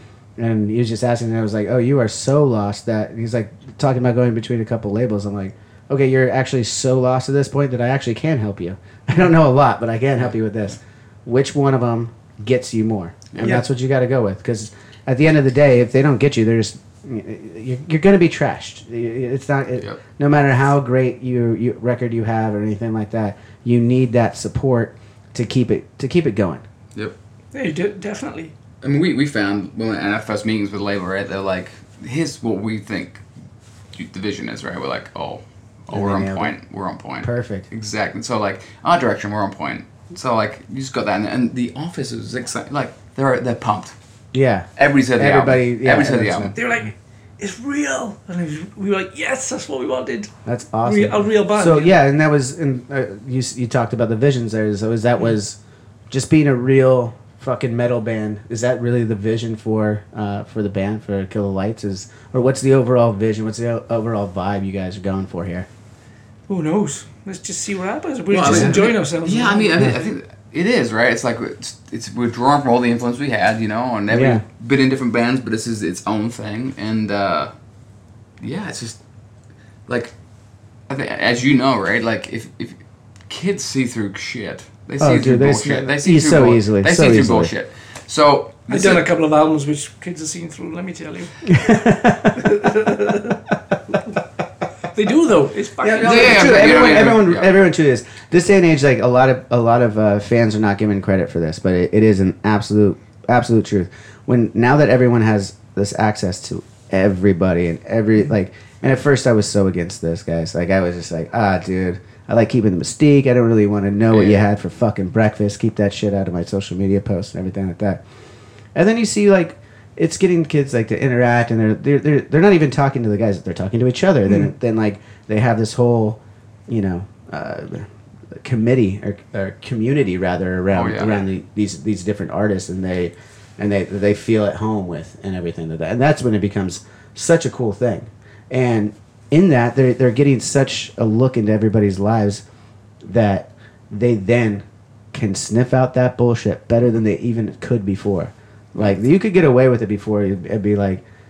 And he was just asking, and I was like, "Oh, you are so lost that." And he's like talking about going between a couple labels. I'm like, "Okay, you're actually so lost at this point that I actually can help you. I don't know a lot, but I can help you with this. Which one of them gets you more? And Yeah. that's what you got to go with. Because at the end of the day, if they don't get you, they're just you're, you're going to be trashed. It's not it, Yep. no matter how great you, you record you have or anything like that. You need that support to keep it to keep it going. Yep. Yeah, de- definitely. I mean, we, we found when we at our first meetings with labor, right? They're like, here's what we think you- the vision is, right? We're like, oh, oh, And we're they on nailed point. We're on point. Perfect. Exactly. So like our direction, we're on point. So like you just got that, and, and the office is excited. Like they're they're pumped. Yeah. Everybody's at the Everybody- album. yeah, Everybody's at the everyone's album. They were like, it's real. And it was, we were like, yes, that's what we wanted. That's awesome. Real- a real band, So yeah. yeah, and that was and uh, you s- you talked about the visions there. So is that was just being a real fucking metal band? Is that really the vision for uh, for the band for Kill the Lights? Is or what's the overall vision? What's the o- overall vibe you guys are going for here? Who knows? Let's just see what happens. We're Well, I just mean, enjoying ourselves. Yeah, I mean, I, think- I think it is right. It's like it's, it's we're drawn from all the influence we had, you know, and every Yeah. been in different bands, but this is its own thing, and uh, yeah, it's just like I think, as you know, right? Like if if kids see through shit, they see Oh, dude, through they see- bullshit. They see so through bull- easily, They so see through easily. bullshit. So I've done a couple of albums which kids have seen through, let me tell you. they do, though. It's fucking no, It's yeah, true. everyone, yeah, yeah, yeah, everyone, yeah. everyone, true this. This day and age, like a lot of a lot of uh, fans are not given credit for this, but it, it is an absolute absolute truth. When now that everyone has this access to everybody and every Mm-hmm. like, and at first I was so against this, guys. Like I was just like, ah, dude, I like keeping the mystique. I don't really want to know what you Yeah. had for fucking breakfast. Keep that shit out of my social media posts and everything like that. And then you see like it's getting kids like to interact, and they're they're they're, they're not even talking to the guys; they're talking to each other. Mm. Then then like they have this whole, you know, uh, committee or, or community rather around Oh, yeah. around the, these these different artists, and they and they they feel at home with and everything like that. And that's when it becomes such a cool thing. And in that they're they're getting such a look into everybody's lives that they then can sniff out that bullshit better than they even could before. Like you could get away with it before it'd it'd be like